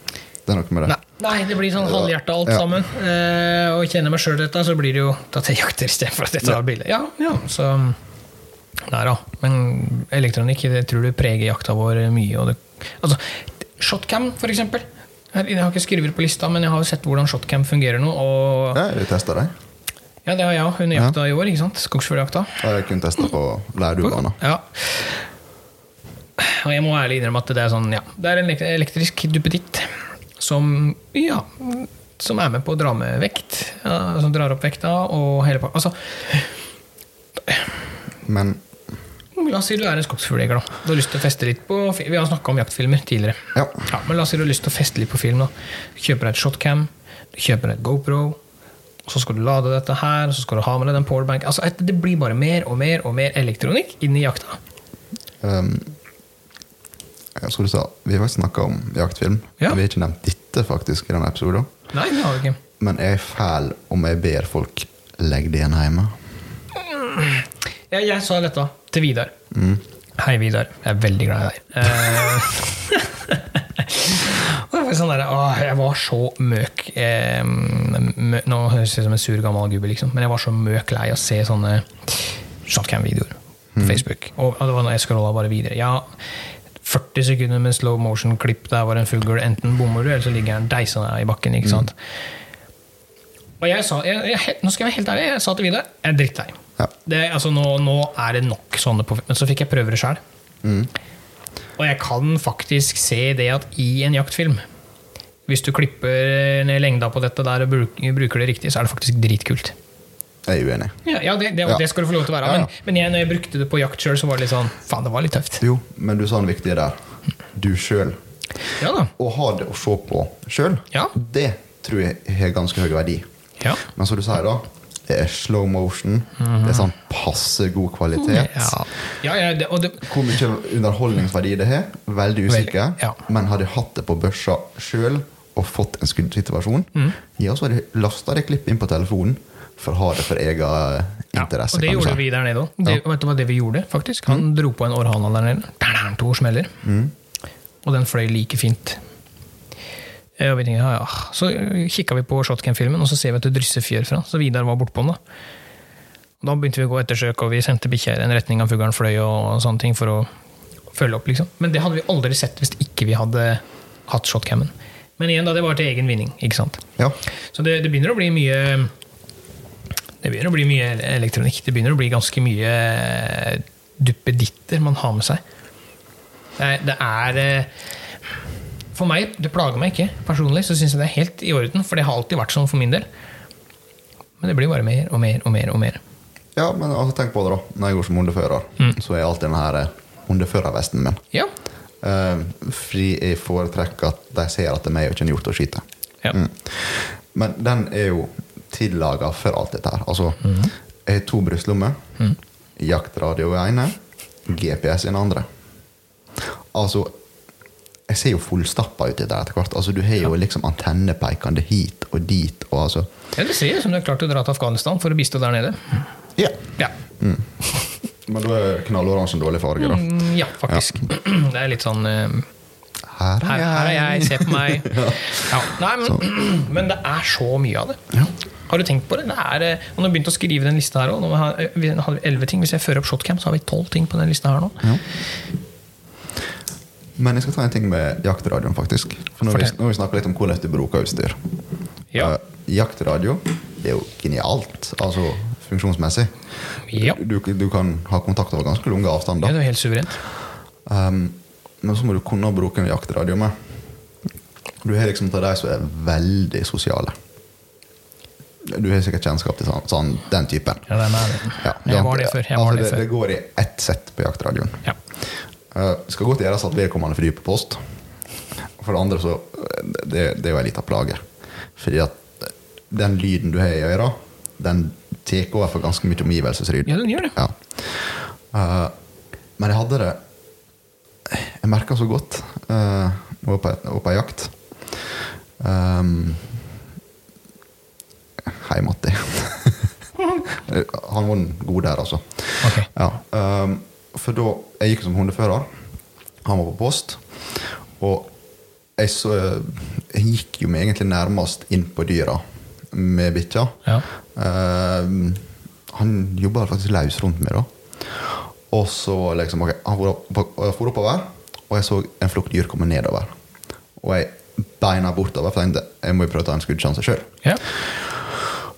Det er noe med det. Nei, nei det blir sånn halvhjerta alt Ja. sammen. Eh, og kjenner meg sjøl dette, så blir det jo at jeg jakter istedenfor at jeg tar bilde. Ja, ja, så Nei da. Men elektronikk det tror du preger jakta vår mye. Og det, altså, shotcam, for eksempel. Jeg har ikke skrevet på lista, men jeg har sett hvordan shotcam fungerer nå. Og Ja, du testa det. ja, det har jeg òg. Under jakta i år. ikke sant? Skogsfugljakta. Ja, Jeg kunne testa på leirduebana. Ja. Og jeg må ærlig innrømme at det er sånn, ja, det er en elek- elektrisk duppeditt som, ja, som er med på å dra med vekt. Ja, som drar opp vekta og hele pakka. Altså, Men La oss si du er en skogsfugljeger. da. Du har lyst til å feste litt på Vi har snakka om jaktfilmer tidligere. Ja. Men la oss si du har lyst til å feste litt på film. da. Du kjøper deg et shotcam, du kjøper deg et GoPro, og så skal du lade dette her, og så skal du ha med deg den powerbank. Altså, et- Det blir bare mer og mer og mer elektronikk inn i jakta. um, jeg skulle sa, Vi har faktisk snakka om jaktfilm. Ja. Vi har ikke nevnt dette faktisk i denne episoden. Nei, det har vi ikke. Men jeg er fæl om jeg ber folk legge det igjen hjemme. Jeg, jeg sa dette til Vidar. Hei, Vidar. Jeg er veldig glad i deg. Sånn der, åh, jeg var så møk eh, mø, Nå høres jeg ut som en sur gammel gubbe, liksom, men jeg var så møk lei å se sånne shotcam-videoer på Facebook. Og, og det var når jeg scrolla bare videre. Ja, 40 sekunder med slow motion-klipp der var en fugl enten bommer du, eller så ligger den deisende i bakken. ikke sant? Og jeg sa, jeg, jeg, nå skal jeg være helt ærlig, jeg sa til Vidar jeg er drittlei. Ja. Det, altså, nå, nå er det nok sånne på Men så fikk jeg prøve det sjøl. Og jeg kan faktisk se det at i en jaktfilm Hvis du klipper ned lengda på dette der og bruker det riktig, så er det faktisk dritkult. Jeg er uenig. Ja, ja, det, det, Ja. det skal du få lov til å være. Ja. Men, men jeg, når jeg brukte det på jakt sjøl, så var det litt sånn Faen, det var litt tøft. Jo, men du sa noe viktige der. Du sjøl. Ja. Å ha det å se på sjøl, Ja. det tror jeg har ganske høy verdi. Ja. Men som du sier, da. Det er slow motion. Det er sånn passe god kvalitet. Ja, ja, ja det, det, Hvor mye underholdningsverdi det har, veldig usikker. Veldig, ja. Men hadde jeg hatt det på børsa sjøl og fått en skreddersituasjon, Mm. ja, så hadde jeg lasta det klippet inn på telefonen for å ha det for egen ja, interesse. og det gjorde vi der nede òg. Vet du hva det vi gjorde? faktisk? Han dro på en Orhana der nede. Tadam, To smeller. Og den fløy like fint. Jeg vi tenkte, ja, ja. Så kikka vi på shotcam-filmen, og så ser vi at det drysser fjør fra. Så Vidar var bortpå den. da. Da begynte vi å gå ettersøk, og vi sendte bikkja i den retninga fuglen fløy, og sånne ting for å følge opp. liksom. Men det hadde vi aldri sett hvis ikke vi hadde hatt shotcammen. Men igjen, da, det var til egen vinning. ikke sant? Ja. Så det, det begynner å bli mye Det begynner å bli mye elektronikk. Det begynner å bli ganske mye duppeditter man har med seg. Det er, det er eh, For meg, det plager meg ikke. Personlig så syns jeg det er helt i orden, for det har alltid vært sånn for min del. Men det blir bare mer og mer og mer. og mer. ja, men altså, tenk på det, da. Når jeg går som hundefører, Mm. så er alltid denne her eh, hundeførervesten min. Ja. Uh, fordi jeg foretrekker at de ser at det er meg og ikke en hjort å skyte. Ja. Mm. Men den er jo tillaga for alt dette her. Altså, mm. jeg har to brystlommer. Mm. Jaktradio i ene, GPS i den andre. Altså, jeg ser jo fullstappa i det etter hvert. Altså, du har jo liksom antennepeikende hit og dit. Og altså, ja, Det ser ut som du har klart å dra til Afghanistan for å bistå der nede. ja. Ja, Men da er knalloransje en dårlig farge, da. Mm, ja faktisk. Det er litt sånn eh, Her Her, her er jeg, se på meg. Ja. Nei, men, men det er så mye av det. Har du tenkt på det? det er, eh, og når har vi begynt å skrive den lista her òg. Vi hadde elleve ting. Hvis jeg fører opp shotcam, så har vi tolv ting på den lista her nå. Men jeg skal ta en ting med jaktradioen, faktisk. For nå vi, nå vi snakker litt om hvordan du bruker utstyr. Ja. Uh, jaktradio det er jo genialt, altså funksjonsmessig. Ja. Du, du kan ha kontakt over ganske lange Ja, avstander. det er helt suverent. Um, men så må du kunne bruke en jaktradio med. Du har liksom til de som er veldig sosiale. Du har sikkert kjennskap til sånn, sånn, den typen. Ja, den er det. Ja, Jeg var det før. Jeg var altså, det det, før. det går i ett sett på jaktradioen. Ja. Uh, skal godt gjøres at vedkommende flyr på post. For det andre så Det, det er jo en liten plage. Fordi at den lyden du har i øra, den tar over for ganske mye omgivelsesryd. ja, den gjør det. Ja. Uh, men jeg hadde det Jeg merka så godt uh, var på, var på jakt. Um, Hei, Matti. Han var god der, altså. Okay. Ja, um, for da Jeg gikk som hundefører. Han var på post. Og jeg, så, jeg gikk jo meg egentlig nærmest inn på dyra med bikkja. Ja. Uh, han jobba faktisk løs rundt meg, da. Og så liksom, okay, han for opp- for oppover, og jeg så en flokk dyr komme nedover. Og jeg beina bortover, for jeg tenkte jeg må jo prøve å ta en skuddsjanse sjøl. Ja.